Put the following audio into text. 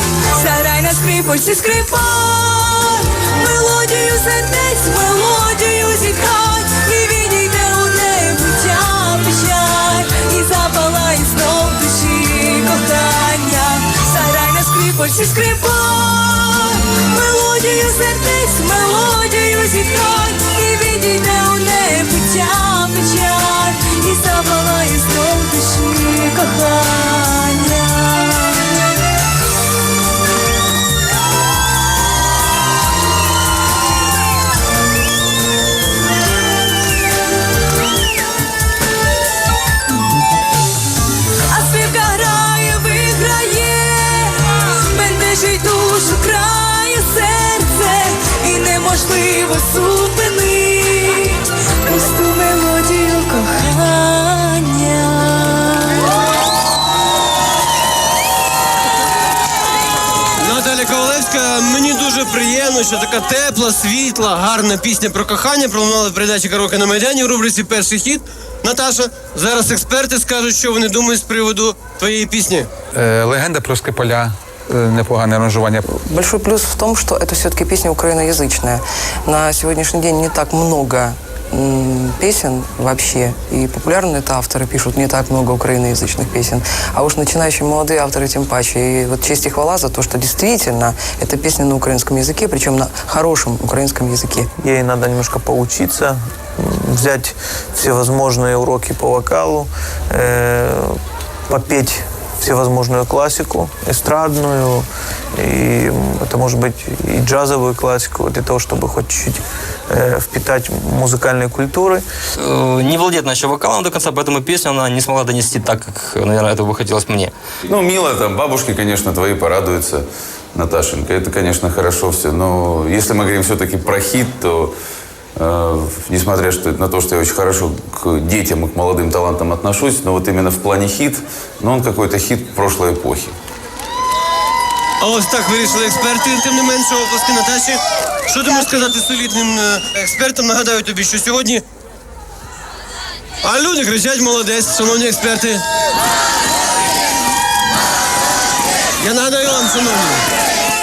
Скрипочці скрипаль, мелодію сердець, мелодію зітхань, і відійде у небуття печаль, і запалає знов душі кохання. Заграй на скрипочці скрипаль, мелодію сердець, мелодію зітхань, і відійде у небуття печаль, і запалає знов душі кохання. Неможливо зупинить просту мелодію кохання. Наталя Ковалевська, мені дуже приємно, що така тепла, світла, гарна пісня про кохання пролунала в передачі караоке на Майдані у рубриці Перший хід. Наташа, зараз експерти скажуть, що вони думають з приводу твоєї пісні. Е, Легенда про Скрипаля, е, непогане аранжування. Большой плюс в том, что это все-таки песня украиноязычная. На сегодняшний день не так много песен вообще, и популярные это авторы пишут не так много украиноязычных песен, а уж начинающие молодые авторы тем паче. И вот честь и хвала за то, что действительно это песня на украинском языке, причем на хорошем украинском языке. Ей надо немножко поучиться, взять всевозможные уроки по вокалу, э, попеть всевозможную классику, эстрадную, и это может быть и джазовую классику, для того, чтобы хоть чуть-чуть э, впитать музыкальной культуры. Э, не владеет она еще вокалом до конца, поэтому песню она не смогла донести так, как, наверное, этого бы хотелось мне. Ну, мило там, бабушки, конечно, твои порадуются, Наташенька. Это, конечно, хорошо все. Но если мы говорим все-таки про хит, то несмотря что, на то, что я очень хорошо к детям и к молодым талантам отношусь, но вот именно в плане хит, ну, он какой-то хит прошлой эпохи. А ось так вирішили експерти, тим не менше, оплески Наташі. Що ти можеш сказати солідним е, експертам? Нагадаю тобі, що сьогодні. А люди кричать молодець, шановні експерти. Я нагадаю вам, шановні.